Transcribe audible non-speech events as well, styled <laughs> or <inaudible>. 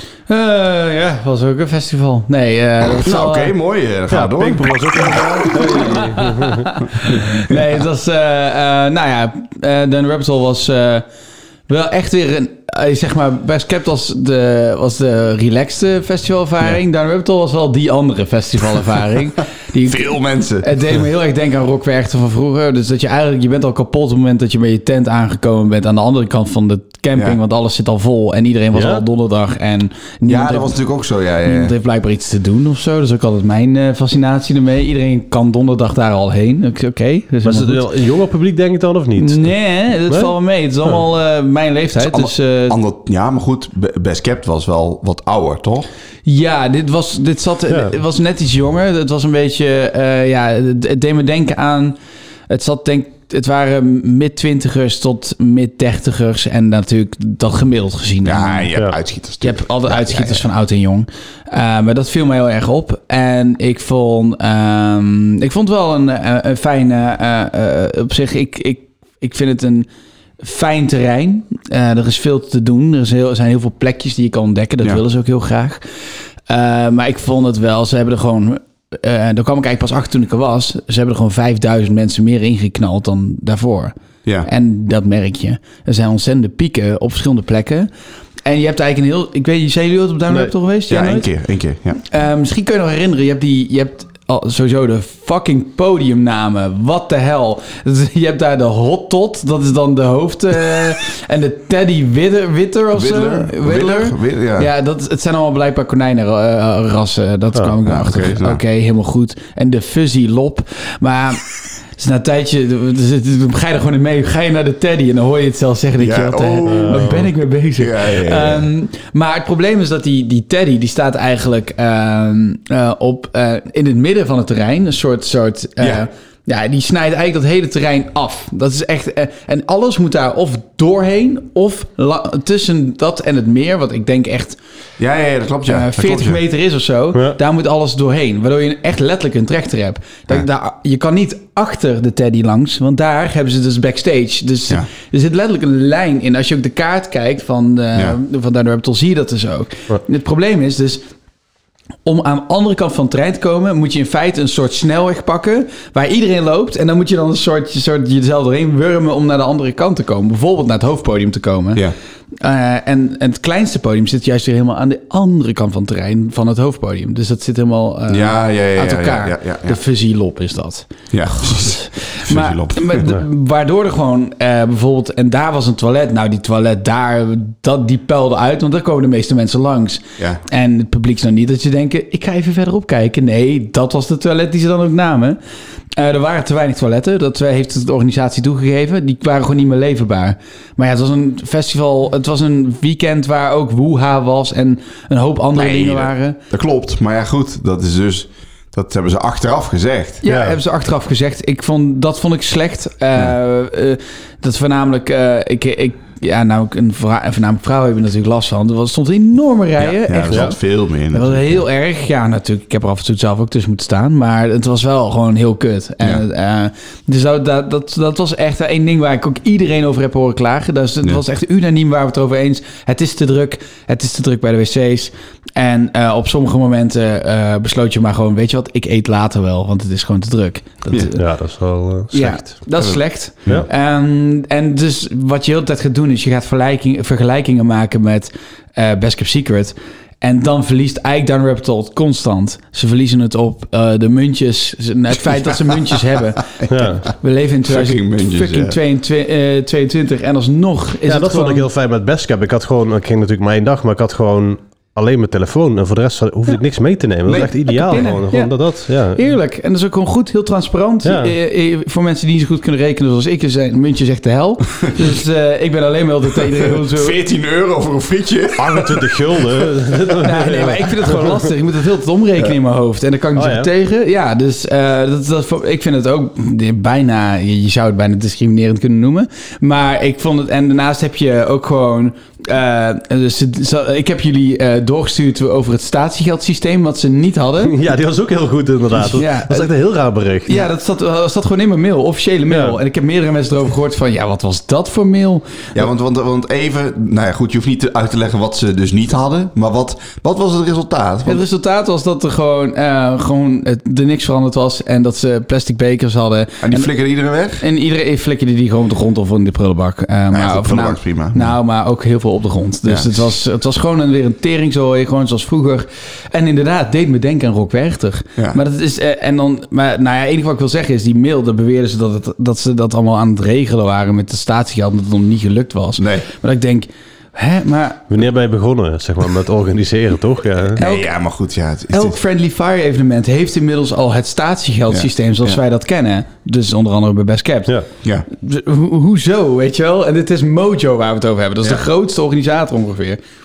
Eh, ja, was ook een festival. Nee, eh, dat Nou, zal, oké, eh, mooi. eh, Ga Ja, door. Pinkpop was ook <laughs> Nee, het was... eh, eh, nou ja, eh Dan Rabbit Hole was eh, wel echt weer een... eh, zeg maar, bij Skept was de, was de relaxte festivalervaring. Dan Rabbit Hole was wel die andere <laughs> festivalervaring. die, Veel mensen. het deed me heel erg denken aan Rock Werchter van vroeger. Dus dat je eigenlijk... Je bent al kapot op het moment dat je met je tent aangekomen bent... aan de andere kant van de camping. Ja. Want alles zit al vol. En iedereen was Ja? al donderdag. En niemand Ja, dat heeft- was natuurlijk ook zo. Ja, ja, ja. Niemand heeft blijkbaar iets te doen of zo. Dat is ook altijd mijn eh, fascinatie ermee. Iedereen kan donderdag daar al heen. Oké, oké, dat is Was het helemaal een jonger publiek, denk ik dan, of niet? goed. Nee, dat Nee? valt wel mee. Het is allemaal eh, mijn leeftijd. Ander- Dus, eh, ander- ja, maar goed, Be- Best Kept was wel wat ouder, toch? ja, dit, was, dit zat, het was net iets jonger. Het was een beetje... eh, ja, het het deed me denken aan... Het zat denk het waren mid-twintigers tot mid-dertigers. En natuurlijk dat gemiddeld gezien. Ja, je hebt Ja. uitschieters. Je hebt altijd Ja, uitschieters ja, ja. van oud en jong. Eh, maar dat viel me heel erg op. En ik vond, ehm, ik vond wel een, eh, een fijne... eh, eh, op zich, ik, ik, ik vind het een fijn terrein. Eh, er is veel te doen. Er is heel, er zijn heel veel plekjes die je kan ontdekken. Dat Ja. willen ze ook heel graag. Eh, maar ik vond het wel... Ze hebben er gewoon... eh daar kwam ik eigenlijk pas achter toen ik er was. Ze hebben er gewoon 5000 mensen meer ingeknald dan daarvoor. Ja. En dat merk je. Er zijn ontzettende pieken op verschillende plekken. En je hebt eigenlijk een heel... Ik weet, zijn jullie ooit op Download Nee. toch geweest? Ja, Jij één nooit? keer, één keer. Ja. Eh, misschien kun je nog herinneren, je hebt die... Je hebt al sowieso de fucking podiumnamen. Wat de hel. Dus <laughs> je hebt daar de Hot Tot, dat is dan de hoofd... <laughs> eh, en de Teddy Witter, Witter of Widdler, zo. Widdler. Widdler, Wid- ja. Ja, dat, het zijn allemaal blijkbaar konijnenrassen. Dat kwam ik Oh, ja, achter. oké, Oké, nou. helemaal goed. En de Fuzzy Lop. Maar... Dus na een tijdje dus het- het- ga je er gewoon in mee. Ga je naar de teddy en dan hoor je het zelf zeggen. Dat Ja, je wat, eh, oh. waar ben ik mee bezig? Ja, ja, ja. Ehm, maar het probleem is dat die, die teddy, die staat eigenlijk ehm, eh, op, eh, in het midden van het terrein. Een soort, soort eh, Ja. ja. die snijdt eigenlijk dat hele terrein af. Dat is echt, eh, en alles moet daar of doorheen, of la- tussen dat en het meer. Wat ik denk echt Ja, ja, ja, dat klopt. Ja. eh, Dat 40 klopt, ja. meter is of zo, Ja. daar moet alles doorheen. Waardoor je echt letterlijk een trechter hebt. Dat- Ja. daar, je kan niet achter de teddy langs, want daar hebben ze dus backstage. Dus Ja. er zit letterlijk een lijn in. Als je ook de kaart kijkt van, eh Ja. van daardoor heb zie je dat dus ook. Ja. Het probleem is dus, om aan de andere kant van de trein te komen, moet je in feite een soort snelweg pakken waar iedereen loopt. En dan moet je dan een soort, soort jezelf doorheen wurmen om naar de andere kant te komen. Bijvoorbeeld naar het hoofdpodium te komen. Ja. Eh, en, en het kleinste podium zit juist weer helemaal aan de andere kant van het terrein van het hoofdpodium. Dus dat zit helemaal eh, Ja, ja, ja, uit ja, elkaar. ja, ja, ja. De fusielop is dat. Ja, <laughs> precies. Maar, Fusielop. <laughs> maar de- waardoor er gewoon eh, bijvoorbeeld, en daar was een toilet. Nou, die toilet daar, dat, die peilde uit, want daar komen de meeste mensen langs. Ja. En het publiek is nou niet dat je denken, ik ga even verderop kijken. Nee, dat was de toilet die ze dan ook namen. Eh, er waren te weinig toiletten, dat eh, heeft de organisatie toegegeven. Die waren gewoon niet meer leverbaar. Maar ja, het was een festival, het was een weekend waar ook woeha was en een hoop andere Nee, <laughs> dingen dat- waren. Dat klopt. Maar ja, goed. Dat is dus... Dat hebben ze achteraf gezegd. Ja, Ja. hebben ze achteraf gezegd. Ik vond, dat vond ik slecht. Eh, eh, dat voornamelijk... eh, ik, ik, ja, nou, een vra- en voornamelijk vrouwen hebben er natuurlijk last van. Er was- stond enorme rijen. ja, echt er zat veel meer in. Dat was natuurlijk. heel erg. Ja, natuurlijk. Ik heb er af en toe zelf ook tussen moeten staan. Maar het was wel gewoon heel kut. En, eh, dus dat, dat, dat, dat was echt één ding waar ik ook iedereen over heb horen klagen. Dus het Ja. was echt unaniem waar we het over eens. Het is te druk. Het is te druk bij de wc's. En eh, op sommige momenten eh, besloot je maar gewoon... weet je wat, ik eet later wel, want het is gewoon te druk. Dat, Ja. Ja, dat is wel eh, <laughs> slecht. ja, dat is slecht. Ja. Ehm, en dus wat je heel de tijd gaat doen is je gaat vergelijking, vergelijkingen maken met eh Best Kept Secret. En dan verliest Ike Down Rabbit Hole het constant. Ze verliezen het op eh, de muntjes. Ze- <laughs> Het feit dat ze muntjes hebben. Ja. We leven in Fucking muntjes, 2022 eh, 22 en alsnog is ja, het dat vond gewoon- ik heel fijn met Bestcap. Ik had gewoon, ik ging natuurlijk mijn dag, maar ik had gewoon alleen mijn telefoon. En voor de rest hoefde ik niks mee te nemen. Dat Nee, is echt ideaal. lekker Gewoon, binnen, gewoon ja. dat, dat, ja. Eerlijk. En dat is ook gewoon goed, heel transparant. Ja. Eh, eh, voor mensen die niet zo goed kunnen rekenen zoals ik, is een muntje zegt de <laughs> hel. dus eh, ik ben alleen maar altijd tegen iedereen <laughs> zo... 14 euro voor een frietje. 28 gulden. Nee, nee, maar ik vind het gewoon lastig. Ik moet het heel tijd omrekenen in mijn hoofd. En daar kan ik dus Oh, ook ja. tegen. Ja, dus eh, dat, dat, ik vind het ook bijna... Je je zou het bijna discriminerend kunnen noemen. Maar ik vond het... En daarnaast heb je ook gewoon... eh, dus ze- ze- ik heb jullie eh, doorgestuurd over het statiegeldsysteem... wat ze niet <laughs> hadden. <laughs> Ja, die was ook heel goed inderdaad. Dat, Ja. dat is echt een heel raar bericht. Ja, dat zat, eh, zat gewoon in mijn mail. Officiële mail. Ja. En ik heb meerdere mensen erover gehoord van... Ja, wat was dat voor mail? Ja, want, want, want even... Nou ja, goed. Je hoeft niet te- uit te leggen wat ze dus niet hadden. Maar wat, wat was het resultaat? Het Want, resultaat was dat er gewoon, eh, gewoon het, er niks veranderd was. En dat ze plastic bekers hadden. en die flikkerde iedereen weg? En iedereen flikkerde die gewoon op de grond of in de prullenbak. Eh, maar goed, ook prullenbak nou- is prima. Nou, maar ook heel veel op de grond. Dus Ja. het, was, het was gewoon een, weer een teringzooi, gewoon zoals vroeger. En inderdaad, deed me denken aan Rock Werchter. Ja. Maar dat is... eh, en dan... Maar nou ja, het enige wat ik wil zeggen is, die mail, daar beweerden ze dat, het, dat ze dat allemaal aan het regelen waren met de statiegeld, omdat het nog niet gelukt was. Nee. Maar dat ik denk, hè, maar... Wanneer ben je begonnen, zeg maar, met <laughs> organiseren, toch? Ja. Elk- Nee, ja, maar goed. Ja, het, Elk Friendly Fire evenement heeft inmiddels al het statiegeldsysteem Ja. zoals Ja. wij dat kennen. Dus onder andere bij Best Capped. Ja. ja. Ho- hoezo, weet je wel? En dit is Mojo waar we het over hebben. Dat is Ja. de grootste organisator ongeveer.